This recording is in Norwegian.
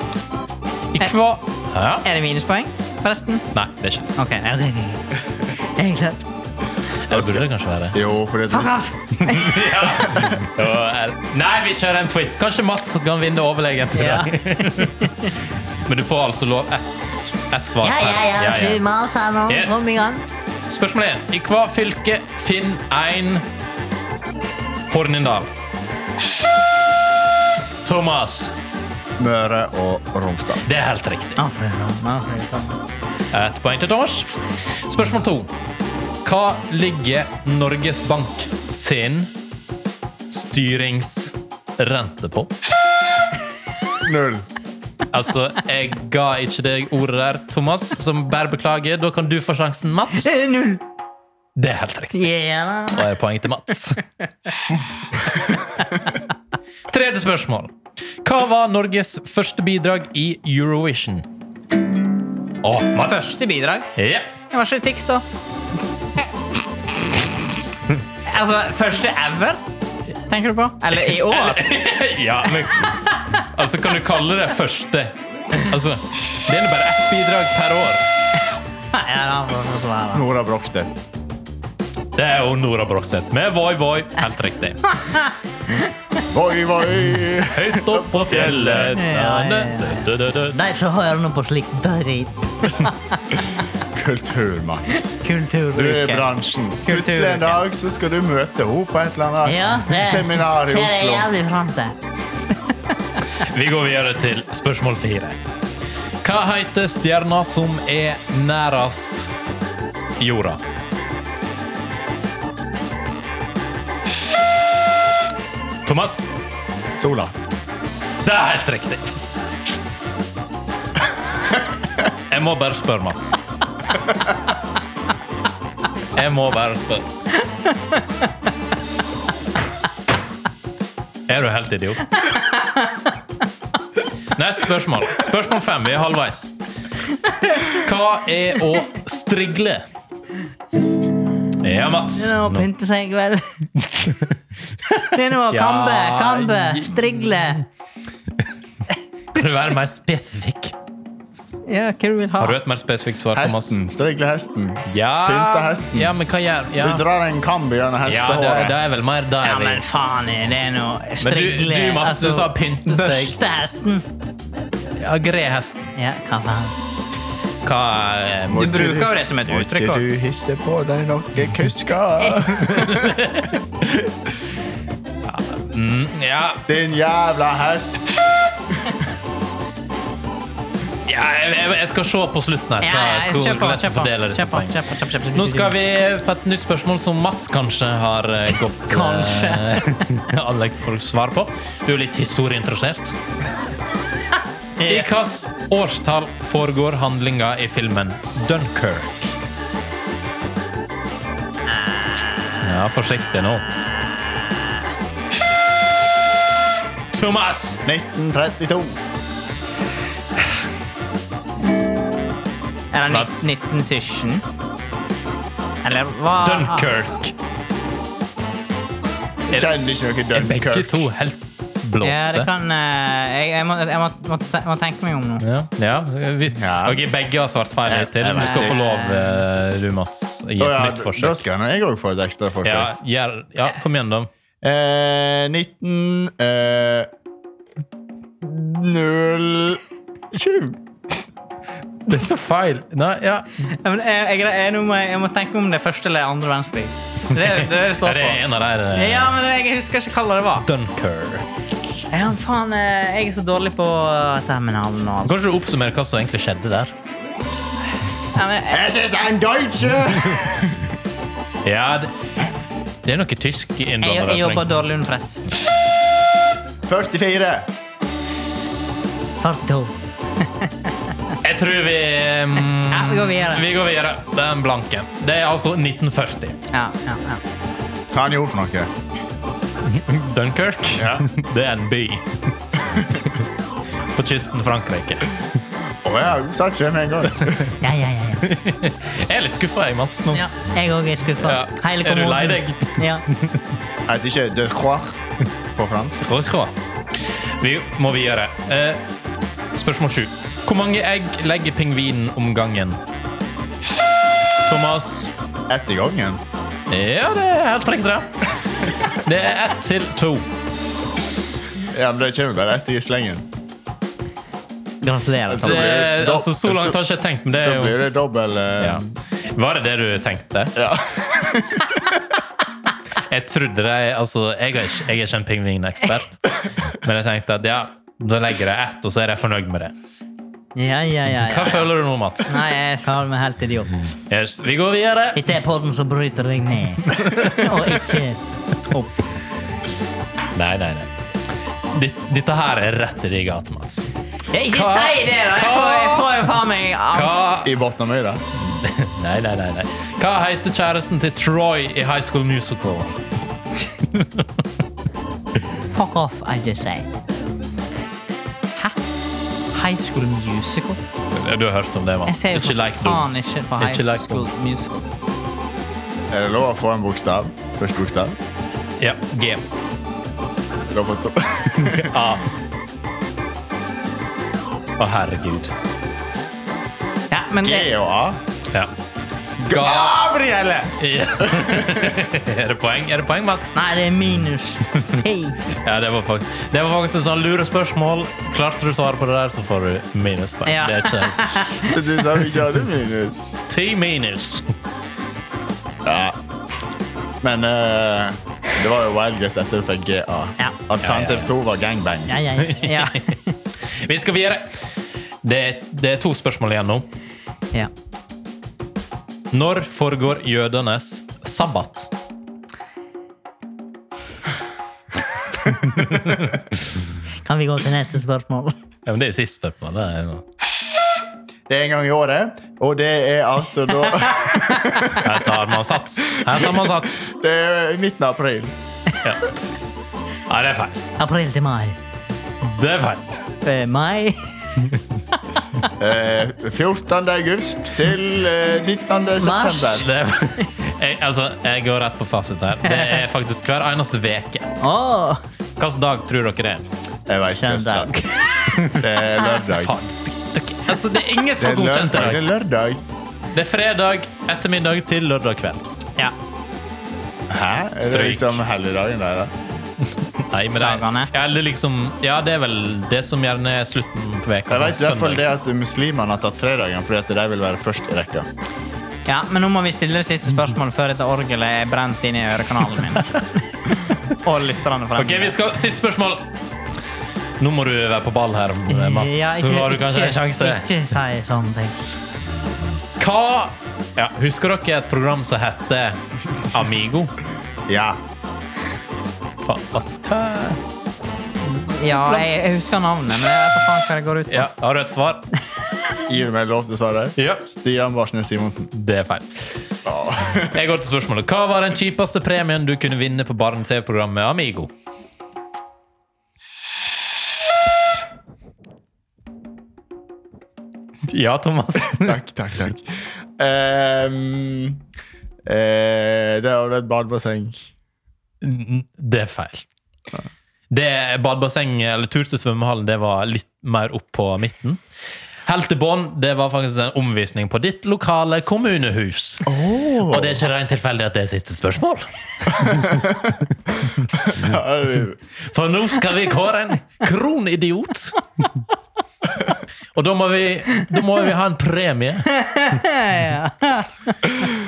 I Eh. hva ja. Er det minuspoeng, forresten? Nei, det er ikke. Ok. ja, det er greit. Jeg er klart. Eller burde det kanskje være? Jo, for det Fuck off! Ja, er- Nei, vi kjører en twist. Kanskje Mats kan vinne overlegent i Ja. dag. Men du får altså lov ett ett svar Ja, ja, ja. Ja, ja. Fy mas her nå. Yes. Kom i gang. Spørsmål 1. I hva fylke finn ein Hornindal? Thomas. Møre og Romsdal. Det er helt riktig. Å, fy faen, å, fy faen. Et poeng til Thomas. Spørsmål 2. Hva ligger Norges Bank sin styringsrente på? Null. Altså, jeg ga ikke deg ordet der, Thomas, som bare beklager. Da kan du få sjansen, Mats. Eh, Null. Det er helt riktig. Ja da. Da er det poeng til Mats. Tredje spørsmål. Hva var Norges første bidrag i Eurovision? Å, Mats. Første bidrag. Ja. Det var ikke Tix, da. Altså, første ever? Tenker du på? Eller i år? ja, men Altså, kan du kalle det første? Altså, det er jo bare ett bidrag per år. Nei, ja, da får vi svare. Nora Brokstedt. Det er jo Nora Brogstvedt med Voi Voi. Helt riktig. Voi, voi! Høyt opp på fjellet Ja, ja, De som hører nå på slik dritt. Kultur, Mats. Du er i Kulturbruker. bransjen. Plutselig en dag så skal du møte henne på et eller annet Ja, det seminar i ser jeg Oslo. jævlig fram til. Vi går videre til spørsmål fire. Hva heter stjerna som er nærest jorda? Thomas, Sola. det er helt riktig. Jeg må bare spørre, Mats. Jeg må bare spørre. Er du helt idiot? Neste spørsmål. Spørsmål fem. Vi er halvveis. Hva er å strigle? Ja, Mats. Det er nå å Nå- pynte seg i kveld. Det er nå Ja, kambe, kambe, strigle. Kan du være mer spesifikk? Ja, hva du vil ha. Har du et mer spesifikt svar, Thomas? Hesten. Strigle hesten. Ja, Pynte hesten. Ja, men hva gjør ja. Du drar en kamb gjennom ja, det, det hestehåret. er vel mer der Ja, vi men faen, det er nå Men strigle. du, du Mats, du altså, sa pynte seg. Børste hesten. Ja, gre hesten. Ja, hva faen. Hva eh, Må Du ikke bruker jo det som et må uttrykk, ikke også. du hisse på deg noen kusker? mm, ja, Din jævla hest. ja, jeg, jeg- jeg skal se på slutten Ja, her. ja, hva- kjør på, hvordan jeg kjør på. fordeler disse Kjør på, poengene. kjør på, kjør på, kjør på. Nå skal vi på et nytt spørsmål som Mats kanskje har eh, gått eh, Kanskje. Alle folk svar på. Du er litt historieinteressert. I hvilket årstall foregår handlinga i filmen Dunkerque? Ja, forsiktig nå. Thomas! 1932. Er det Plats. 1917? Eller hva Dunkerque. Jeg kjenner ikke noe Er begge Dunkirk. to helt blåste? Ja, det kan eh, Jeg, jeg, må, jeg må, må, te- må tenke meg om nå. Ja. ja. Vi, Ja. Ok, begge har svart feil Jeg- hittil. jeg Du vet skal ikke. få lov, eh, du, Mats. å Gi Å et ja, nytt da forsøk. skal nå jeg òg få et ekstra forsøk. Ja, gjør, ja, kom igjen, da. Eh, 19... Eh, 07. Det er så feil! Nei, ja. Ja, men Jeg, jeg, jeg, nå må jeg, jeg må tenke meg om det er første eller andre verdenskrig. Det er det er det det Er står det på. en av de eh, Ja, men jeg husker ikke hva det var. Dunker. Ja, men faen, eh, jeg er så dårlig på eh, terminalen og alt. Kan ikke du oppsummere hva som egentlig skjedde der? Ja, men, jeg, Es ist ein Deutsche! Ja, det, det er noe tysk jeg, jeg jobber innblandet. dårlig under press. 44. 42. Jeg tror vi mm, Ja, vi går videre. Vi går videre. Det er en blanke. Det er altså 1940. Ja, ja, ja. Hva han gjorde for noe? Dunkerque, det er en by. På kysten Frankrike. Å ja, hun sa ikke det med en gang. Ja, ja, ja, ja. Jeg er litt skuffa, jeg, Mats. Nå. ja jeg òg er skuffa. Ja. Hele Er du lei kommoden. deg? Ja. Jeg heter ikke De Croix på fransk. Hva skal Vi må videre. Eh, spørsmål sju. Hvor mange egg legger pingvinen om gangen? Thomas? Etter gangen. Ja, det er helt riktig, det. Det er ett til to. Ja, men Det kommer bare etter i slengen. Gratulerer. Det, Tom. er- altså, så langt har jeg ikke tenkt, men det Så er jo blir det dobbel eh, ja. Var det det du tenkte? ja. Jeg trodde det Altså, jeg er ikke, jeg er ikke en pingvinekspert, men jeg tenkte at ja, da legger jeg ett, og så er jeg fornøyd med det. Ja, ja, ja. Hva ja. føler du nå, Mats? Nei, jeg føler meg helt idiot. Yes, vi går videre. Dette er podden som bryter deg ned, og ikke opp. Nei, nei, nei. Ditt- Dette her er rett i din gate, Mats. Ja, ikke Hva? si det, da! Jeg får, jeg får jo faen meg angst. Hva I Botnamøyra. Nei, nei, nei. nei. Hva heter kjæresten til Troy i High School Musical? Fuck off, I just say. Hæ? High School Musical? Du har hørt om det, Jeg Mats. ser jo Ikke for like faen dum. ikke på Ikke High like School Musical. Er det lov å få en bokstav? Første bokstav? Ja, G. Da på topp. A. Å, herregud. Ja, men G det, og A. Ja. Ga... Gabrielle! Ja. er det poeng? Er det poeng, Mats? nei, det er minus. Fy. Ja, det var faktisk, det var faktisk et sånn lurespørsmål. Klarte du svaret på det der, så får du minuspoeng. Ja. Det er ikke Du sa vi ikke hadde minus. ti minus. Ja. Men eh, det var jo Wildguess etter du fikk GA. Ja. Alternativ Ja, ja, ja. to var gangbang. Ja, ja, ja. Vi skal videre. Det, det er to spørsmål igjen nå. ja. Når foregår jødenes sabbat? Kan vi gå til neste spørsmål? Ja, men det er sist spørsmål. Det er, Det er en gang i året, og det er altså da her tar man sats. Her tar man sats. Det er i midten av april. Ja. Nei, det er feil. April til mai. Det er feil. Eh, mai? Eh, 14. august til eh, 19. Mars. september. Det er jeg, altså, jeg går rett på fasit her. Det er faktisk hver eneste veke. Åh! Hvilken dag tror dere det er? Jeg vet ikke. Søndag. Østland. Det er lørdag. Faen, dere, altså, det er ingen som Det har er godkjent i lørdag. Det dag. er lørdag. Det er fredag ettermiddag til lørdag kveld. Ja. Hæ? Er det Stryk. liksom helligdagen der, da? Nei, men det, Dagene. ja, eller liksom, ja, det er vel det som gjerne er slutten på veka. Jeg vet i sånn hvert fall det søndag. at muslimene har tatt fredagen fordi at de vil være først i rekka. ja, men nå må vi stille det siste spørsmål før dette orgelet er brent inn i ørekanalen min. og lytterne fremme. Ok, vi skal, Siste spørsmål. Nå må du være på ball her, eh, Mats. Ja, så har du kanskje en sjanse. Ikke si sånne ting. Hva ja, Husker dere et program som heter Amigo? Ja. Fa- Mats, hva Ja, jeg, jeg husker navnet, men jeg vet da faen hva det går ut på. Ja, har du et svar? Gir du meg lov til å svare? Ja. Stian Barsnes Simonsen. Det er feil. Ja. Jeg går til spørsmålet. Hva var den kjipeste premien du kunne vinne på barne-TV-programmet Amigo? Ja, Thomas. takk, takk, takk. Ehm, eh, det er vel et badebasseng. Det er feil. Det Badebasseng eller tur til svømmehallen det var litt mer opp på midten. Helt til bånn det var faktisk en omvisning på ditt lokale kommunehus. Og det er ikke rent tilfeldig at det er siste spørsmål. Ja, det- For nå skal vi kåre en kronidiot. Og da må, vi, da må vi ha en premie.